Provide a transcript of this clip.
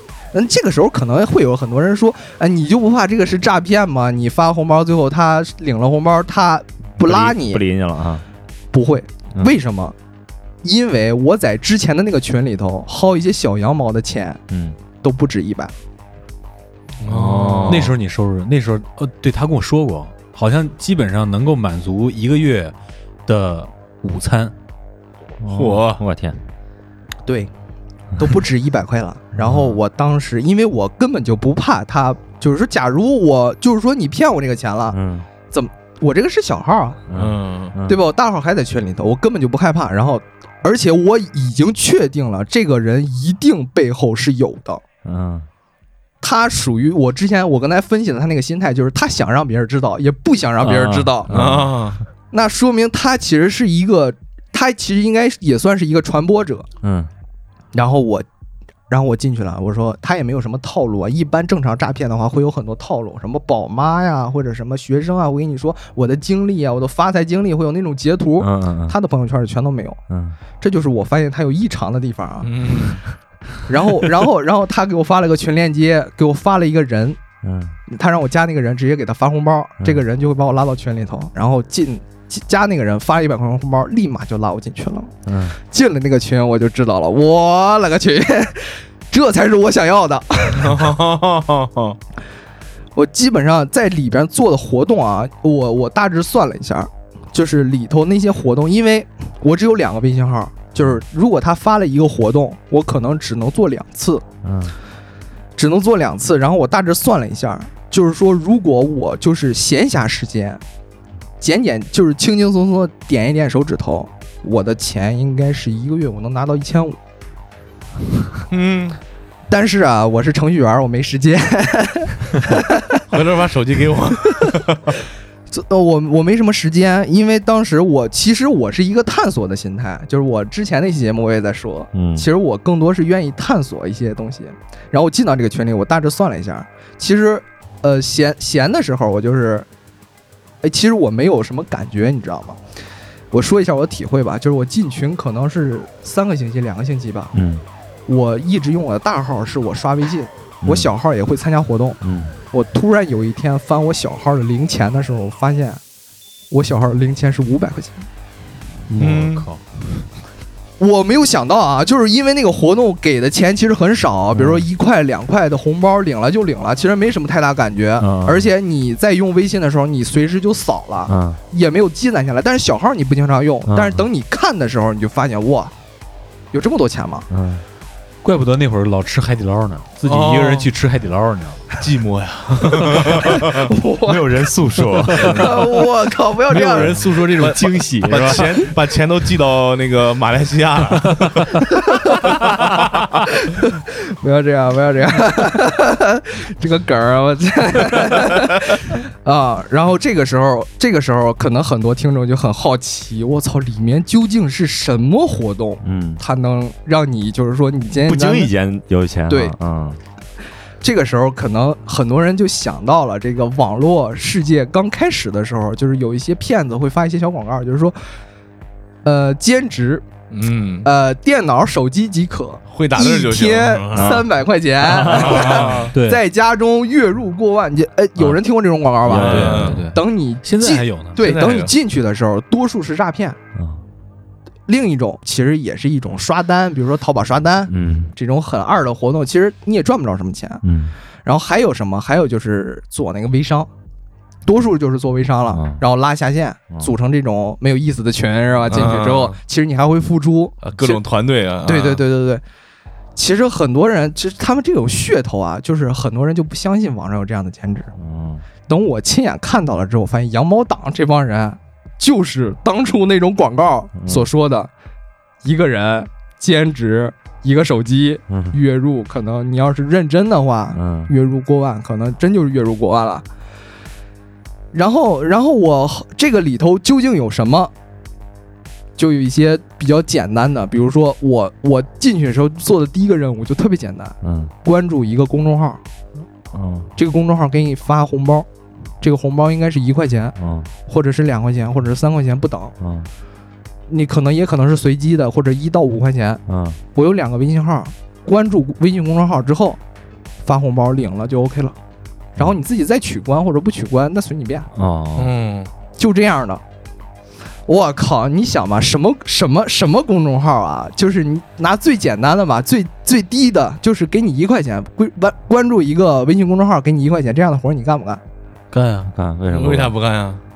嗯，这个时候可能会有很多人说，哎，你就不怕这个是诈骗吗？你发红包，最后他领了红包，他不拉理你，不理你了啊不会嗯，为什么？因为我在之前的那个群里头薅一些小羊毛的钱嗯都不止一百，哦那时候你收入，那时候呃，对他跟我说过，好像基本上能够满足一个月的午餐。嚯哦我天对，都不止一百块了。然后嗯我当时，因为我根本就不怕他，就是说，假如我就是说你骗我这个钱了，嗯我这个是小号啊，嗯对吧？我大号还在群里头，我根本就不害怕。然后，而且我已经确定了这个人一定背后是有的。嗯他属于我之前我刚才分析的他那个心态，就是他想让别人知道，也不想让别人知道。嗯啊，那说明他其实是一个，他其实应该也算是一个传播者。嗯然后我，然后我进去了，我说他也没有什么套路啊。一般正常诈骗的话会有很多套路，什么宝妈呀，或者什么学生啊，我跟你说我的经历啊，我的发财经历会有那种截图。嗯嗯他的朋友圈里全都没有，嗯这就是我发现他有异常的地方啊。嗯， 然后，然后，然后他给我发了个群链接，给我发了一个人，嗯他让我加那个人，直接给他发红包，嗯这个人就会把我拉到群里头，然后进进加那个人发了一百块钱红包，立马就拉我进群了。嗯进了那个群，我就知道了，我勒个去， 这才是我想要的。啊哦我基本上在里边做的活动啊，我我大致算了一下，就是里头那些活动，因为我只有两个微信号，就是如果他发了一个活动，我可能只能做两次，嗯只能做两次。然后我大致算了一下，就是说，如果我就是闲暇时间，简简就是轻轻松松地点一点手指头，我的钱应该是一个月我能拿到一千五。嗯，但是啊，我是程序员，我没时间， 回头把手机给我，这呃我我没什么时间，因为当时我其实我是一个探索的心态，就是我之前那期节目我也在说，嗯其实我更多是愿意探索一些东西。然后我进到这个群里，我大致算了一下，其实，呃，闲闲的时候我就是，哎，其实我没有什么感觉，你知道吗？我说一下我的体会吧，就是我进群可能是三个星期、两个星期吧，嗯我一直用我的大号是我刷微信，嗯我小号也会参加活动。嗯我突然有一天翻我小号的零钱的时候，我发现我小号零钱是五百块钱。嗯我靠，我没有想到啊，就是因为那个活动给的钱其实很少，比如说一块两块的红包领了就领了，其实没什么太大感觉。嗯而且你在用微信的时候，你随时就扫了，啊也没有积攒下来。但是小号你不经常用，嗯但是等你看的时候，你就发现哇，有这么多钱吗？嗯怪不得那会儿老吃海底捞呢，自己一个人去吃海底捞，你知道吗？寂寞 呀，我没有人诉说嗯 我靠，不 要没这有样！人诉说这种惊喜， 把钱把钱都寄到那个马来西亚了，不要这样，不要这样， 这个梗儿啊，我这 啊，然后这个时候，这个时候可能很多听众就很好奇，我操，里面究竟是什么活动，嗯它能让你就是说你今天不经意间有钱了对嗯这个时候，可能很多人就想到了这个网络世界刚开始的时候，就是有一些骗子会发一些小广告，就是说，呃，兼职， 嗯，呃，电脑、手机即可，会打字一就行，嗯天三百块钱。啊，对嗯在家中月入过万，你哎，有人听过这种广告有吧？有有对对，等你现在还进有呢。对，现在还有等你进去的时候，多数是诈骗。嗯另一种其实也是一种刷单，比如说淘宝刷单嗯这种很二的活动，其实你也赚不着什么钱。嗯然后还有什么？还有就是做那个微商，多数就是做微商了，嗯然后拉下线，嗯组成这种没有意思的群是吧？进去之后，嗯其实你还会付出，啊各种团队嗯啊，对对对对对。其实很多人，其实他们这种噱头啊，就是很多人就不相信网上有这样的兼职。嗯等我亲眼看到了之后，发现羊毛党这帮人就是当初那种广告嗯所说的，一个人兼职一个手机，嗯月入可能你要是认真的话，嗯月入过万，可能真就是月入过万了。然后，然后我这个里头究竟有什么？就有一些比较简单的，比如说我我进去的时候做的第一个任务就特别简单，嗯关注一个公众号，嗯这个公众号给你发红包，这个红包应该是一块钱，嗯或者是两块钱，或者是三块钱不等，嗯你可能也可能是随机的，或者一到五块钱。嗯我有两个微信号，关注微信公众号之后发红包领了就 OK 了，然后你自己再取关或者不取关，那随你便，哦嗯，就这样的。我靠！你想吧，什么什么什么公众号啊？就是你拿最简单的吧，最最低的，就是给你一块钱，关关关注一个微信公众号，给你一块钱，这样的活儿你干不干？干啊！看为什么为啥不干呀？